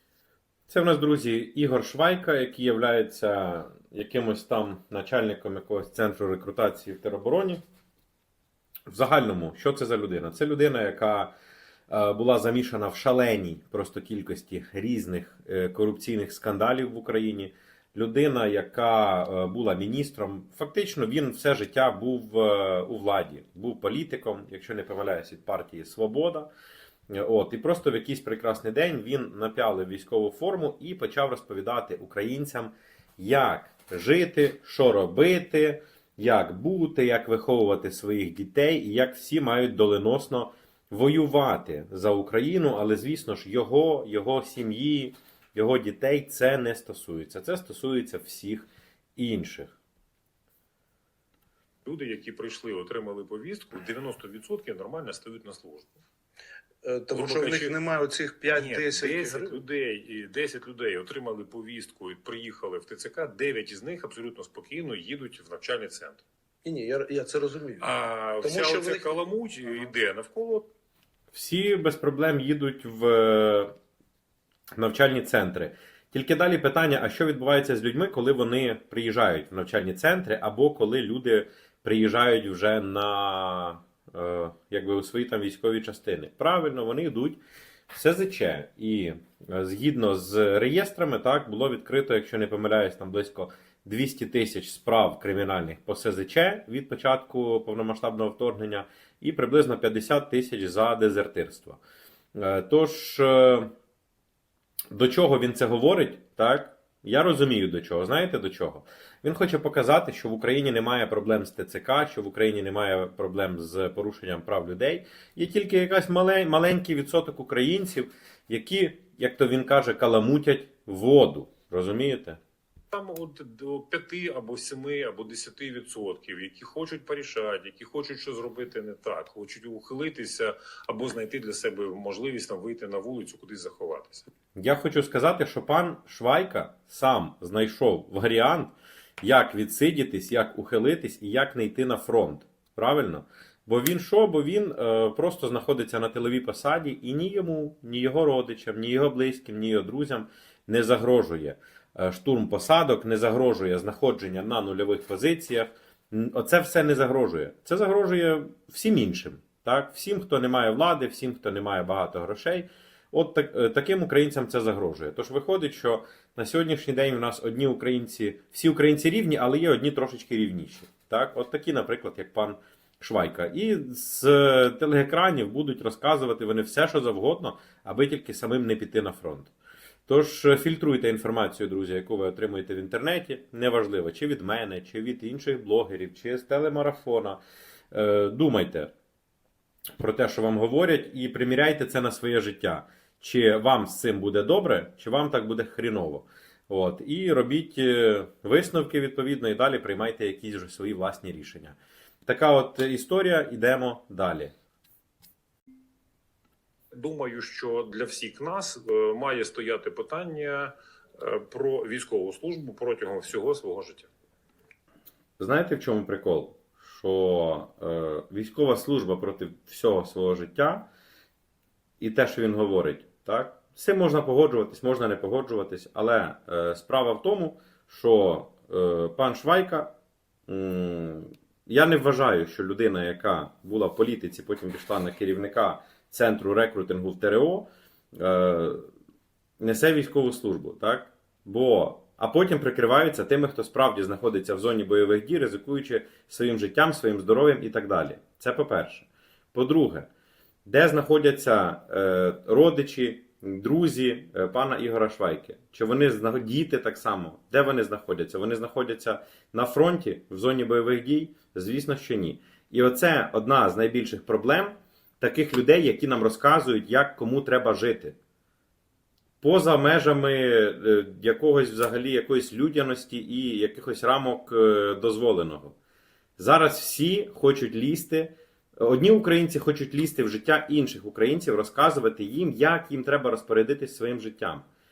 Це в нас, друзі, Ігор Швайка, який є якимось там начальником якогось центру рекрутації в теробороні. В загальному, що це за людина? Це людина, яка була замішана в шаленій просто кількості різних е, корупційних скандалів в Україні. Людина, яка е, була міністром, фактично він все життя був е, у владі, був політиком, якщо не помиляюсь, від партії Свобода. Е, От, і просто в якийсь прекрасний день він напялив військову форму і почав розповідати українцям, як жити, що робити, як бути, як виховувати своїх дітей, і як всі мають доленосно воювати за Україну. Але, звісно ж, його, його сім'ї, його дітей це не стосується. Це стосується всіх інших. Люди, які прийшли, отримали повістку, 90% нормально стають на службу. Е, Тому що в них немає оцих 5-10 10 людей, і 10 людей отримали повістку і приїхали в ТЦК, 9 із них абсолютно спокійно їдуть в навчальний центр. Ні, ні, я, я це розумію. А Тому вся що оця них- каламуть йде навколо Всі без проблем їдуть в е, навчальні центри. Тільки далі питання: а що відбувається з людьми, коли вони приїжджають в навчальні центри, або коли люди приїжджають вже на е, якби у свої там військові частини? Правильно, вони йдуть СЗЧ. І е, згідно з реєстрами, так було відкрито, якщо не помиляюсь, там близько 200 тисяч справ кримінальних по СЗЧ від початку повномасштабного вторгнення, і приблизно 50 тисяч за дезертирство. Е, Тож, е, до чого він це говорить, так? Я розумію до чого. Знаєте до чого? Він хоче показати, що в Україні немає проблем з ТЦК, що в Україні немає проблем з порушенням прав людей. Є тільки якась мале- маленький відсоток українців, які, як то він каже, каламутять воду. Розумієте? там от до 5 або 7 або 10 відсотків, які хочуть порішати, які хочуть що зробити не так, хочуть ухилитися або знайти для себе можливість там вийти на вулицю, кудись заховатися. Я хочу сказати, що пан Швайка сам знайшов варіант, як відсидітись, як ухилитись і як не йти на фронт. Правильно? Бо він що? Бо він е, просто знаходиться на тиловій посаді, і ні йому, ні його родичам, ні його близьким, ні його друзям не загрожує е, штурм посадок, не загрожує знаходження на нульових позиціях. Оце все не загрожує. Це загрожує всім іншим. Так? Всім, хто не має влади, всім, хто не має багато грошей. От так, е, таким українцям це загрожує. Тож виходить, що на сьогоднішній день у нас одні українці, всі українці рівні, але є одні трошечки рівніші. Так, от такі, наприклад, як пан Швайка. І з е, телеекранів будуть розказувати вони все, що завгодно, аби тільки самим не піти на фронт. Тож е, фільтруйте інформацію, друзі, яку ви отримуєте в інтернеті. Неважливо, чи від мене, чи від інших блогерів, чи з телемарафона. Думайте про те, що вам говорять, і приміряйте це на своє життя. Чи вам з цим буде добре, чи вам так буде хріново. От, і робіть е, висновки відповідно, і далі приймайте якісь вже свої власні рішення. Така от історія, йдемо далі. Думаю, що для всіх нас е, має стояти питання е, про військову службу протягом всього свого життя. Знаєте, в чому прикол? Що е, військова служба проти всього свого життя і те, що він говорить, так? З цим можна погоджуватись, можна не погоджуватись, але е, справа в тому, що е, пан Швайка, м, я не вважаю, що людина, яка була в політиці, потім пішла на керівника центру рекрутингу в ТРО, е, несе військову службу, так? Бо, а потім прикриваються тими, хто справді знаходиться в зоні бойових дій, ризикуючи своїм життям, своїм здоров'ям і так далі. Це по-перше. По-друге, де знаходяться е, родичі друзі е, пана Ігора Швайки. Чи вони діти так само? Де вони знаходяться? Вони знаходяться на фронті в зоні бойових дій? Звісно, що ні. І оце одна з найбільших проблем таких людей, які нам розказують, як кому треба жити. Поза межами е, якогось взагалі якоїсь людяності і якихось рамок дозволеного. Зараз всі хочуть лізти. Одні українці хочуть лізти в життя інших українців, розказувати їм, як їм треба розпорядитись своїм життям.